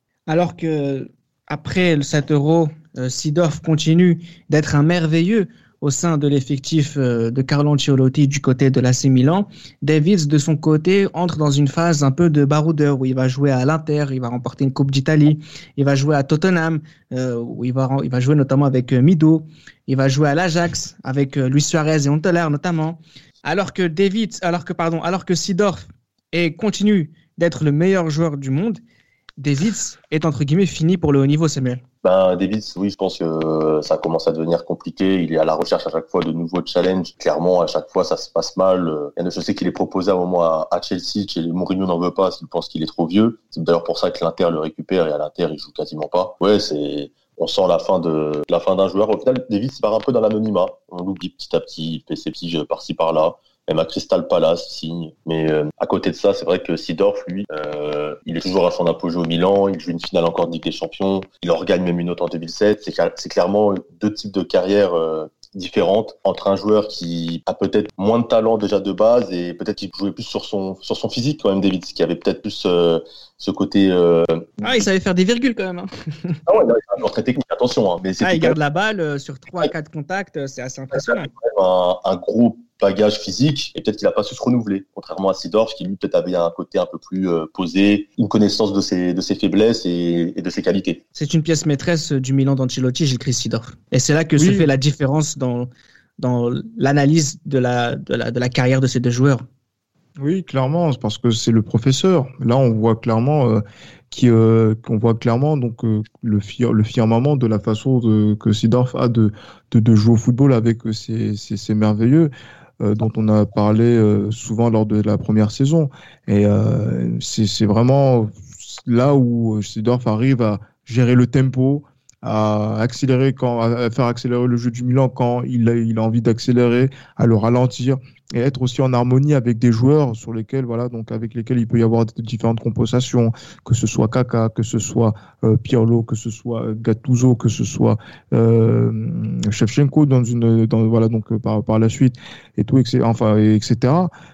Alors que après cet Euro, euh, Sidorf continue d'être un merveilleux au sein de l'effectif euh, de Carlo Ancelotti du côté de l'AC Milan. Davids, de son côté, entre dans une phase un peu de baroudeur où il va jouer à l'Inter, il va remporter une Coupe d'Italie, il va jouer à Tottenham, euh, où il va, jouer notamment avec euh, Mido, il va jouer à l'Ajax avec Luis Suarez et Huntelaar notamment. Alors que Davids, alors que, pardon, alors Sidorf continue d'être le meilleur joueur du monde, Davids est entre guillemets fini pour le haut niveau, Samuel. Ben, David, oui, je pense que ça commence à devenir compliqué. Il est à la recherche à chaque fois de nouveaux challenges. Clairement, à chaque fois, ça se passe mal. Je sais qu'il est proposé à un moment à Chelsea. Mourinho n'en veut pas qu'il pense qu'il est trop vieux. C'est d'ailleurs pour ça que l'Inter le récupère et à l'Inter, il joue quasiment pas. Ouais, c'est, on sent la fin de la fin d'un joueur. Au final, David part un peu dans l'anonymat. On l'oublie petit à petit, il fait ses petits jeux par-ci par-là même à Crystal Palace signe. Mais euh, à côté de ça, c'est vrai que Sidorf, lui, euh, il est toujours à son apogée au Milan. Il joue une finale encore de Ligue des Champions. Il en regagne même une autre en 2007. C'est clairement deux types de carrières euh, différentes entre un joueur qui a peut-être moins de talent déjà de base et peut-être qu'il jouait plus sur son sur son physique quand même David qui avait peut-être plus ce côté ah il savait faire des virgules quand même hein. ah ouais il est très technique attention hein, mais ah, il garde la balle sur 3 à 4 contacts c'est assez impressionnant un, un gros bagage physique et peut-être qu'il n'a pas su se renouveler, contrairement à Sidorf qui lui peut-être avait un côté un peu plus euh, posé, une connaissance de ses, de ses faiblesses et, de ses qualités. C'est une pièce maîtresse du Milan d'Ancelotti, Gilles Chris Sidorf. Et c'est là que se fait la différence dans, dans l'analyse de la, de, la, de la carrière de ces deux joueurs. Oui, clairement, parce que c'est le professeur. Là, on voit clairement euh, euh qu'on voit clairement donc euh, le, le firmament de la façon de, que Sidorf a de, de, de, jouer au football avec ses merveilleux. Euh, dont on a parlé euh, souvent lors de la première saison. Et euh, c'est vraiment là où Sidorf arrive à gérer le tempo, à accélérer quand, à faire accélérer le jeu du Milan quand il a, il a envie d'accélérer, à le ralentir et être aussi en harmonie avec des joueurs sur lesquels, voilà, donc avec lesquels il peut y avoir différentes compensations, que ce soit Kaka, que ce soit euh, Pirlo, que ce soit Gattuso, que ce soit euh, Shevchenko dans une, dans, voilà, donc euh, par, par la suite et tout, etc. Enfin, etc.